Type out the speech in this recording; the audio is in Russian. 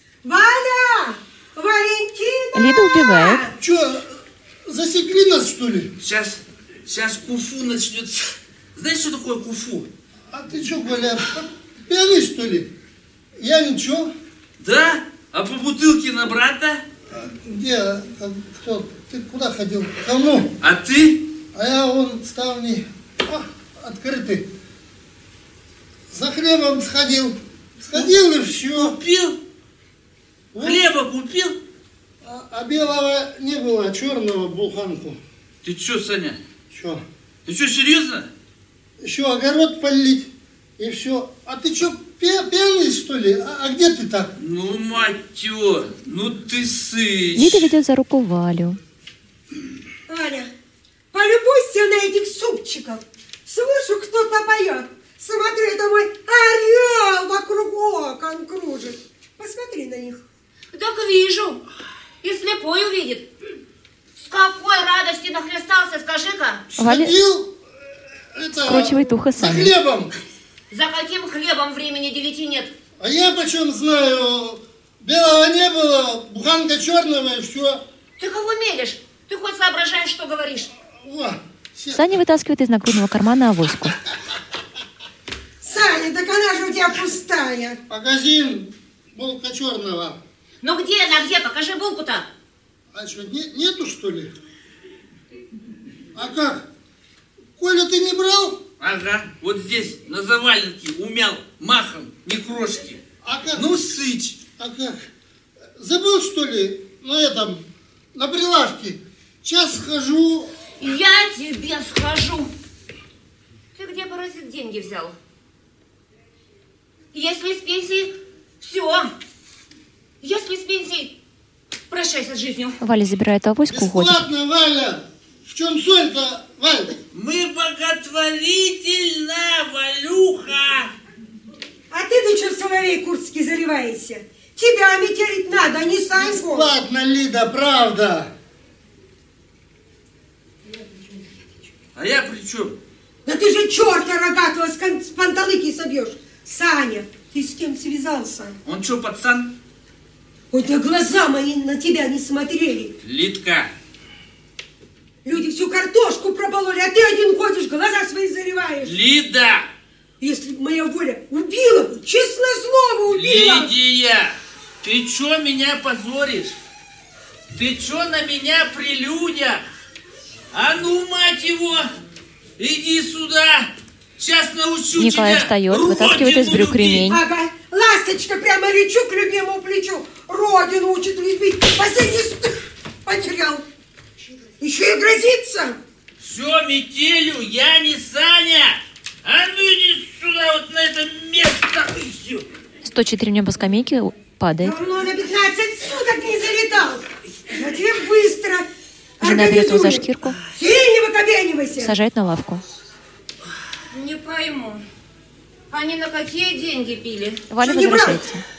Валя! Валентина! Лида убегает. Че, засекли нас, что ли? Сейчас, сейчас куфу начнется. Знаешь, что такое куфу? А ты что, Коля, пьяный, что ли? Я ничего. Да? А по бутылке на брата? А Где, а, кто, ты куда ходил? Кому? А ты? А я вон ставни а, открыты. За хлебом сходил. Сходил и все. Купил? Хлеба купил? А, а белого не было, а черного буханку. Ты чё, Саня? Че? Ты чё, серьезно? Еще огород полить и все. А ты что, пьяный что ли? А, а где ты так? Ну, мать его, ну ты сыч. Лида ведет за руку Валю. Валя, полюбуйся на этих супчиков. Слышу, кто-то поет. Смотрю, это мой орел вокруг окон кружит. Посмотри на них. Так вижу. И слепой увидит. С какой радости нахлестался, скажи-ка. Валя Сходил э, это, скручивает ухо за Саня. хлебом. За каким хлебом времени девяти нет? А я почем знаю, белого не было, буханка черного и все. Ты кого мелешь? Ты хоть соображаешь, что говоришь? О, все. Саня вытаскивает из нагрудного кармана авоську. Саня, так она же у тебя пустая. Магазин булка черного. Ну где она, где? Покажи булку-то. А что, не- нету что ли? А как? Коля, ты не брал? Ага, вот здесь, на заваленке, умял, махом, не крошки. А как? Ну, сыч. А как? Забыл что ли на этом, на прилавке? Сейчас схожу. Я тебе схожу. Ты где, паразит, деньги взял? Если с пенсии... Все. Если с пенсии... Прощайся с жизнью. Валя забирает авоську, уходит. Бесплатно, Валя. В чем соль-то, Валь? Мы боготворительна, Валюха. А ты-то что, соловей курдский, заливаешься? Тебя метелить надо, а не Саньку. Бесплатно, Лида, правда. А я при чем? Да ты же черта рогатого с кон- с панталыки собьешь. Саня, ты с кем связался? Он что, пацан? Ой, да глаза мои на тебя не смотрели. Литка. Люди всю картошку пробололи, а ты один ходишь, глаза свои заливаешь. Лида. Если бы моя воля убила бы, честно слово убила. бы. Лидия. Ты чё меня позоришь? Ты чё на меня при людях? А ну, мать его, иди сюда. Сейчас научу Николай тебя. встает, родину вытаскивает из брюк любить. ремень. Ага, ласточка прямо лечу к любимому плечу. Родину учит любить. Последний ст... потерял. Еще и грозится. Все, метелю, я не Саня! А ну иди сюда, вот на это место! и всё. Стучит ремнем по скамейке, у- падает. Давно на 15 суток не залетал. Я тебе быстро Жена берет его за организую. шкирку, Сири, не выкобенивайся. сажает на лавку. Не пойму. Они на какие деньги били? Валя Что, не брал? возвращается.